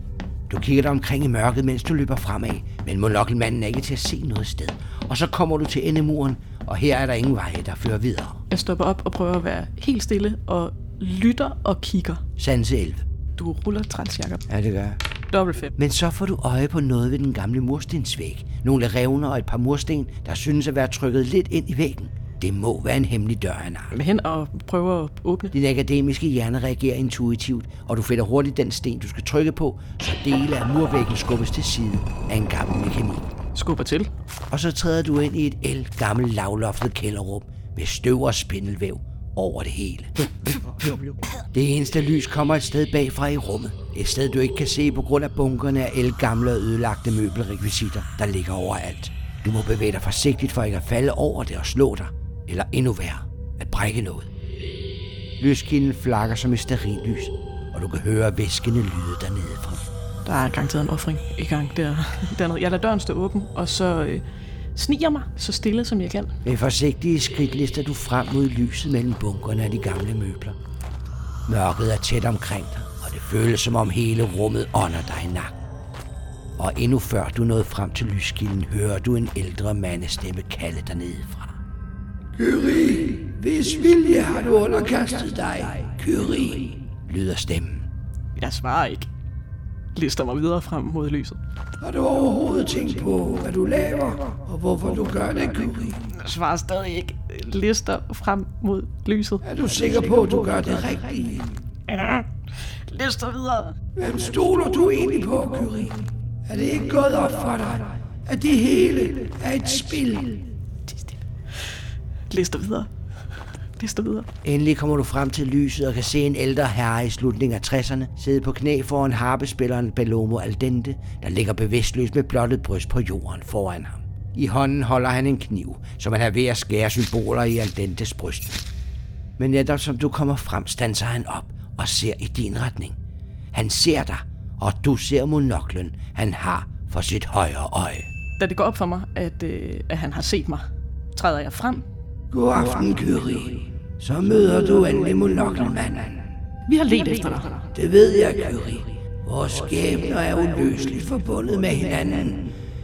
Du kigger dig omkring i mørket, mens du løber fremad, men monokkelmanden er ikke til at se noget sted. Og så kommer du til endemuren, og her er der ingen veje, der fører videre. Jeg stopper op og prøver at være helt stille, og lytter og kigger. Sanse 11. Du ruller træls, Jacob. Ja, det gør jeg. Dobbelt fem. Men så får du øje på noget ved den gamle murstensvæg. Nogle revner og et par mursten, der synes at være trykket lidt ind i væggen. Det må være en hemmelig dør af en art. Vil hen og prøver at åbne. Din akademiske hjerne reagerer intuitivt, og du finder hurtigt den sten, du skal trykke på, så dele af murvæggen skubbes til side af en gammel mekanik. Skubber til. Og så træder du ind i et el gammelt lavloftet kælderrum med støv og spindelvæv over det hele. Det eneste lys kommer et sted bagfra i rummet. Et sted, du ikke kan se på grund af bunkerne af elgamle og ødelagte møbelrekvisitter, der ligger overalt. Du må bevæge dig forsigtigt for ikke at falde over det og slå dig. Eller endnu værre, at brække noget. Lyskilden flakker som et stearinlys, og du kan høre væskende lyde dernede fra. Der er garanteret en offring i gang der, dernede. Jeg lader døren stå åben, og så øh, sniger mig så stille, som jeg kan. Med forsigtige skridt lister du frem mod lyset mellem bunkerne af de gamle møbler. Mørket er tæt omkring dig, og det føles som om hele rummet ånder dig i nakken. Og endnu før du nåede frem til lyskilden, hører du en ældre mandestemme kalde dig nedefra. Kyrie, hvis vilje har du underkastet dig. Kyrie, lyder stemmen. Jeg svarer ikke. Lister mig videre frem mod lyset. Har du overhovedet tænkt på, hvad du laver, og hvorfor du gør det, Kyrie? Jeg svarer stadig ikke. Lister frem mod lyset. Er du sikker på, at du gør det rigtige? Lister videre. Hvem stoler du egentlig på, Kyrie? Er det ikke gået op for dig, at det hele er et spil? Lister videre. Lister videre. Endelig kommer du frem til lyset og kan se en ældre herre i slutningen af 60'erne sidde på knæ foran harpespilleren Bellomo Aldente, der ligger bevidstløs med blottet bryst på jorden foran ham. I hånden holder han en kniv, som han er ved at skære symboler i Aldentes bryst. Men netop som du kommer frem, standser han op og ser i din retning. Han ser dig, og du ser monoklen, han har for sit højre øje. Da det går op for mig, at, øh, at han har set mig, træder jeg frem. God aften, Kyrie. Så møder du endelig monokelmanden. Vi har let efter dig. Det ved jeg, Kyrie. Vores skæbner er uløseligt forbundet med hinanden.